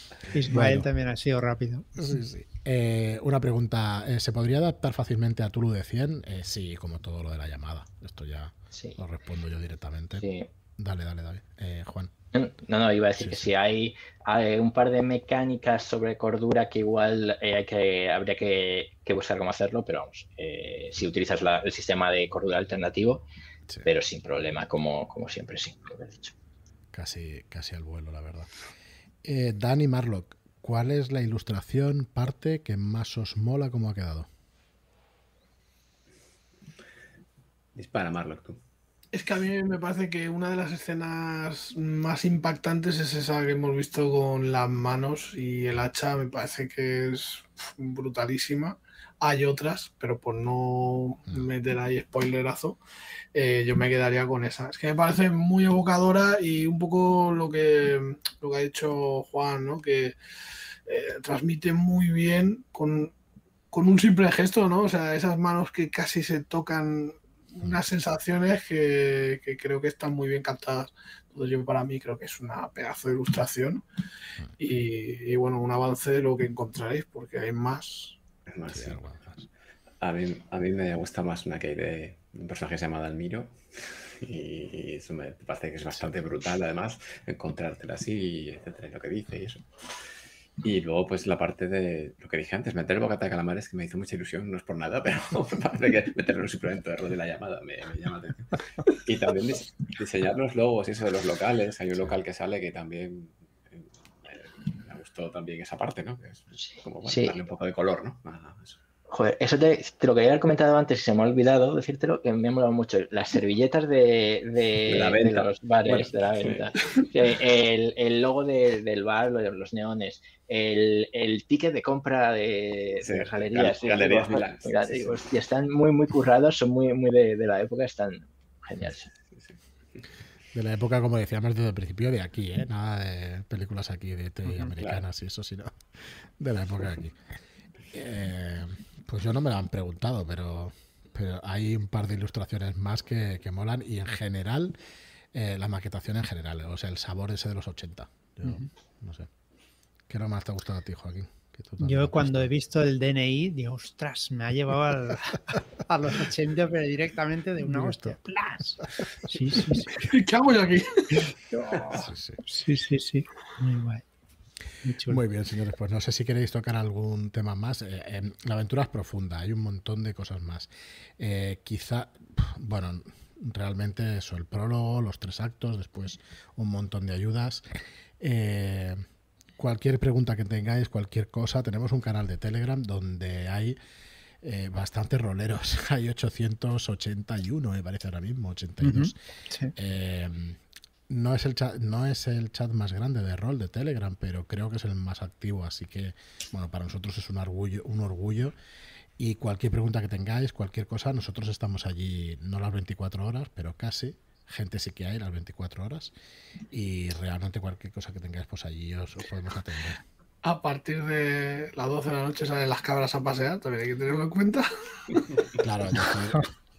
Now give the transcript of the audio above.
Ismael también ha sido rápido. Sí, sí. Eh, una pregunta. ¿eh, ¿Se podría adaptar fácilmente a Tulu de 100? Eh, sí, como todo lo de la llamada. Esto ya lo respondo yo directamente. Dale, dale, dale. Juan. No, no, iba a decir que si hay, un par de mecánicas sobre cordura que igual eh, hay que, habría que, buscar cómo hacerlo, pero vamos, eh, si utilizas el sistema de cordura alternativo, pero sin problema, como, como siempre, sí, lo he dicho. Casi, casi al vuelo, la verdad. Eh, Dani Marlock, ¿cuál es la ilustración, parte que más os mola cómo ha quedado? Dispara, Marlock, tú. Es que a mí me parece que una de las escenas más impactantes es esa que hemos visto con las manos y el hacha, me parece que es brutalísima. Hay otras, pero por no mm. meter ahí spoilerazo, eh, yo me quedaría con esa. Es que me parece muy evocadora y un poco lo que, lo que ha dicho Juan, ¿no? que eh, transmite muy bien con, con un simple gesto, ¿no? O sea, esas manos que casi se tocan unas sensaciones que, creo que están muy bien captadas. Entonces yo para mí creo que es una pedazo de ilustración y, bueno, un avance de lo que encontraréis porque hay más. a, mí, a mí me gusta más una que hay de un personaje que se llama Dalmiro y eso me parece que es bastante brutal además encontrártela así, etcétera, lo que dice y eso. Y luego, pues la parte de lo que dije antes, meter el bocata de calamares, que me hizo mucha ilusión, no es por nada, pero me parece que meterlo en un suplemento de la llamada me, llama la atención. Y también diseñar los logos y eso de los locales. Hay un local que sale que también eh, me gustó también esa parte, ¿no? Que es como darle un poco de color, ¿no? eso. Joder, eso te, lo quería haber comentado antes y se me ha olvidado decírtelo, que me ha molado mucho. Las servilletas de, de, los bares, de la venta. El, el, logo del bar, los neones, el, el, ticket de compra de, galerías. galerías y están muy, muy currados, son muy, muy de, la época, están geniales. De la época, como decíamos desde el principio, de aquí, ¿eh? Nada de películas aquí de TV americanas y eso, sino de la época de aquí. Eh, pues yo no me lo han preguntado, pero, pero hay un par de ilustraciones más que, molan y en general, eh, la maquetación en general, o sea, el sabor ese de los 80. Yo, no sé. ¿Qué lo más te ha gustado a ti, Joaquín? Yo cuando he visto el DNI, digo, ostras, me ha llevado a los 80, pero directamente de una hostia. Sí, sí, sí. ¿Qué hago yo aquí? sí, sí, sí. Muy guay. Muy, bien, señores. Pues no sé si queréis tocar algún tema más. Eh, la aventura es profunda, hay un montón de cosas más. Eh, quizá, bueno, realmente eso, el prólogo, los tres actos, después un montón de ayudas. Eh, cualquier pregunta que tengáis, cualquier cosa, tenemos un canal de Telegram donde hay bastantes roleros. Hay 881, me parece ahora mismo, 82. Uh no es el chat, no es el chat más grande de rol de Telegram, pero creo que es el más activo, así que bueno, para nosotros es un orgullo, un orgullo. Y cualquier pregunta que tengáis, cualquier cosa, nosotros estamos allí no las 24 horas, pero casi. Gente sí que hay las 24 horas. Y realmente cualquier cosa que tengáis, pues allí os, podemos atender. A partir de las 12 de la noche salen las cabras a pasear, también hay que tenerlo en cuenta. Claro,